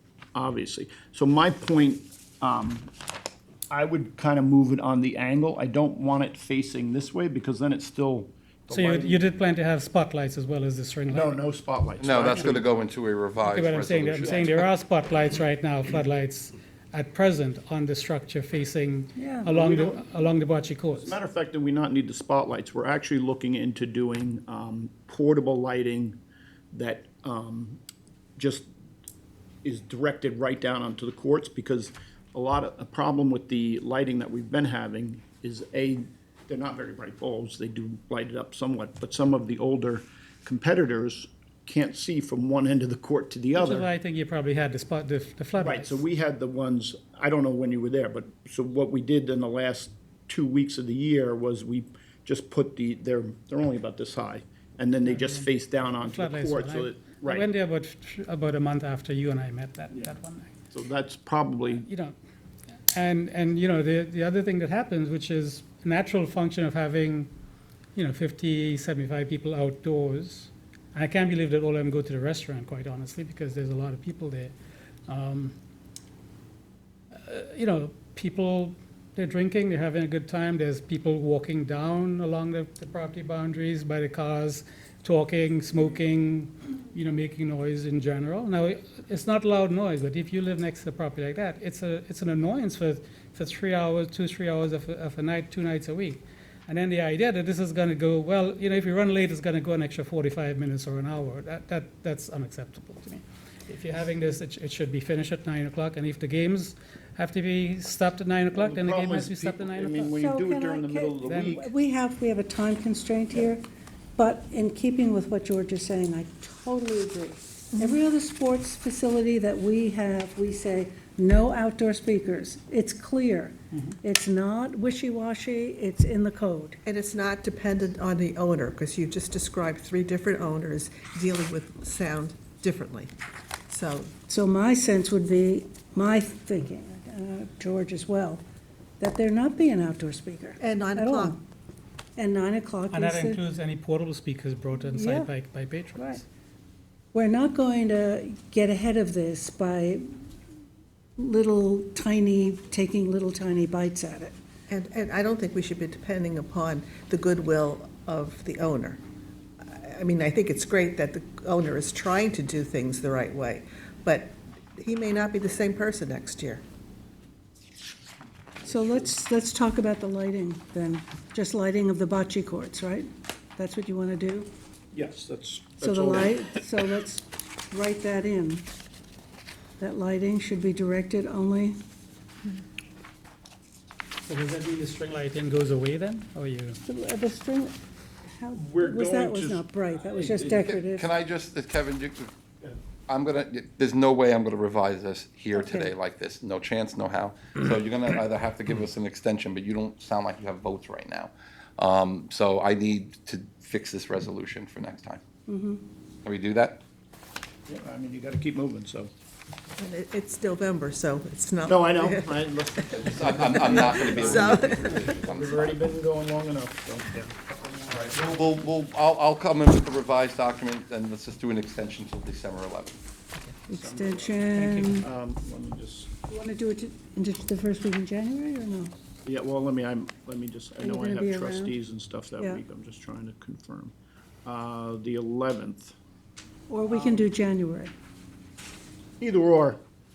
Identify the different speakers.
Speaker 1: obviously. So my point, um, I would kind of move it on the angle. I don't want it facing this way because then it's still. the
Speaker 2: So you,
Speaker 1: lighting-
Speaker 2: you did plan to have spotlights as well as the string
Speaker 1: No,
Speaker 2: light?
Speaker 1: no spotlights.
Speaker 3: No, that's going to go into a revised
Speaker 2: Okay, But I'm saying, I'm saying
Speaker 3: resolution.
Speaker 2: there are spotlights right now, floodlights at present on the structure facing
Speaker 1: Yeah, but we
Speaker 2: along the,
Speaker 1: don't-
Speaker 2: along the bocce courts.
Speaker 1: Matter of fact, do we not need the spotlights? We're actually looking into doing um, portable lighting that um, just is directed right down onto the courts, because a lot of, a problem with the lighting that we've been having is A, they're not very bright bulbs, they do light it up somewhat, but some of the older competitors can't see from one end of the court to the
Speaker 2: Which is why
Speaker 1: other.
Speaker 2: I think you probably had the spot, the the
Speaker 1: Right,
Speaker 2: floodlights.
Speaker 1: so we had the ones, I don't know when you were there, but, so what we did in the last two weeks of the year was we just put the, they're, they're only about this high, and then they
Speaker 4: Mm-hmm.
Speaker 1: just face down onto the
Speaker 2: Floodlights. one.
Speaker 1: court, so
Speaker 2: I-
Speaker 1: that,
Speaker 2: I went
Speaker 1: right,
Speaker 2: there about, about a month after you and I met that, that one night.
Speaker 1: so that's probably
Speaker 2: you know, and, and, you know, the, the other thing that happens, which is a natural function of having, you know, 50, 75 people outdoors. I can't believe that all of them go to the restaurant, quite honestly, because there's a lot of people there. Um, uh, You know, people, they're drinking, they're having a good time, there's people walking down along the, the property boundaries by the cars, talking, smoking, you know, making noise in general. Now, it- it's not loud noise, but if you live next to a property like that, it's a, it's an annoyance for, for three hours, two, three hours of, a- of a night, two nights a week. And then the idea that this is gonna go, well, you know, if you run late, it's gonna go an extra forty-five minutes or an hour, that, that, that's unacceptable to me. If you're having this, it, sh- it should be finished at nine o'clock, and if the games have to be stopped at nine o'clock, then the game
Speaker 1: problem
Speaker 2: has
Speaker 1: is
Speaker 2: to be stopped
Speaker 1: people-
Speaker 2: at nine
Speaker 1: I mean,
Speaker 2: o'clock.
Speaker 1: when you
Speaker 4: So
Speaker 1: do it
Speaker 4: can I-
Speaker 1: during the middle of the
Speaker 4: can-
Speaker 1: week,
Speaker 4: We have, we have a time constraint here, but in keeping with what George is saying, I totally agree. Every other sports facility that we have, we say, no outdoor speakers. It's clear. It's not wishy-washy, it's in the code.
Speaker 5: And it's not dependent on the owner, because you've just described three different owners dealing with sound differently. So,
Speaker 4: So my sense would be, my thinking, uh, George as well, that there not be an outdoor speaker.
Speaker 5: And nine
Speaker 4: at all.
Speaker 5: o'clock.
Speaker 4: And nine o'clock
Speaker 2: And
Speaker 4: is
Speaker 2: that
Speaker 4: the.
Speaker 2: includes any portable speakers brought
Speaker 4: Yeah.
Speaker 2: inside by, by
Speaker 4: Right.
Speaker 2: patrons.
Speaker 4: We're not going to get ahead of this by little tiny, taking little tiny bites at it.
Speaker 5: and, and I don't think we should be depending upon the goodwill of the owner. I- I mean, I think it's great that the owner is trying to do things the right way, but he may not be the same person next year.
Speaker 4: So let's, let's talk about the lighting then, just lighting of the bocce courts, right? That's what you want to do?
Speaker 1: yes, that's.
Speaker 4: So
Speaker 1: that's
Speaker 4: the
Speaker 1: all.
Speaker 4: light, so let's write that in. That lighting should be directed only,
Speaker 2: So does that mean the string lighting goes away then, or you?
Speaker 4: the- the string, how,
Speaker 1: We're
Speaker 4: was that
Speaker 1: going
Speaker 4: was
Speaker 1: to-
Speaker 4: not bright, that was just
Speaker 3: Can
Speaker 4: decorative.
Speaker 3: can I just, uh, Kevin, you- I'm going to, there's no way I'm going to revise this here
Speaker 4: Okay.
Speaker 3: today like this. No chance, no how. So you're going to either have to give us an extension, but you don't sound like you have votes right now. Um, So I need to fix this resolution for next time. Can we do that?
Speaker 1: Yeah, I mean, you gotta keep moving, so.
Speaker 5: And it, it's November, so it's not.
Speaker 1: No, I know, I, listen,
Speaker 3: I'm I'm- I'm not going to be able
Speaker 5: So-
Speaker 3: to. make these decisions. I'm
Speaker 1: we've
Speaker 3: sorry.
Speaker 1: already been going long enough, so.
Speaker 3: We'll- We'll, we'll, I'll, I'll come in with the revised document, and let's just do an extension till December 11th.
Speaker 4: Extension,
Speaker 1: Um, let me just,
Speaker 4: you want to do it into the first week in January or no?
Speaker 1: yeah, well, let me, I'm, let me just, I
Speaker 4: Are you
Speaker 1: know I
Speaker 4: gonna be
Speaker 1: have
Speaker 4: around?
Speaker 1: trustees and stuff that
Speaker 4: Yeah.
Speaker 1: week, I'm just trying to confirm. Uh, the eleventh,
Speaker 4: Or we
Speaker 1: Um,
Speaker 4: can do January.
Speaker 1: either or,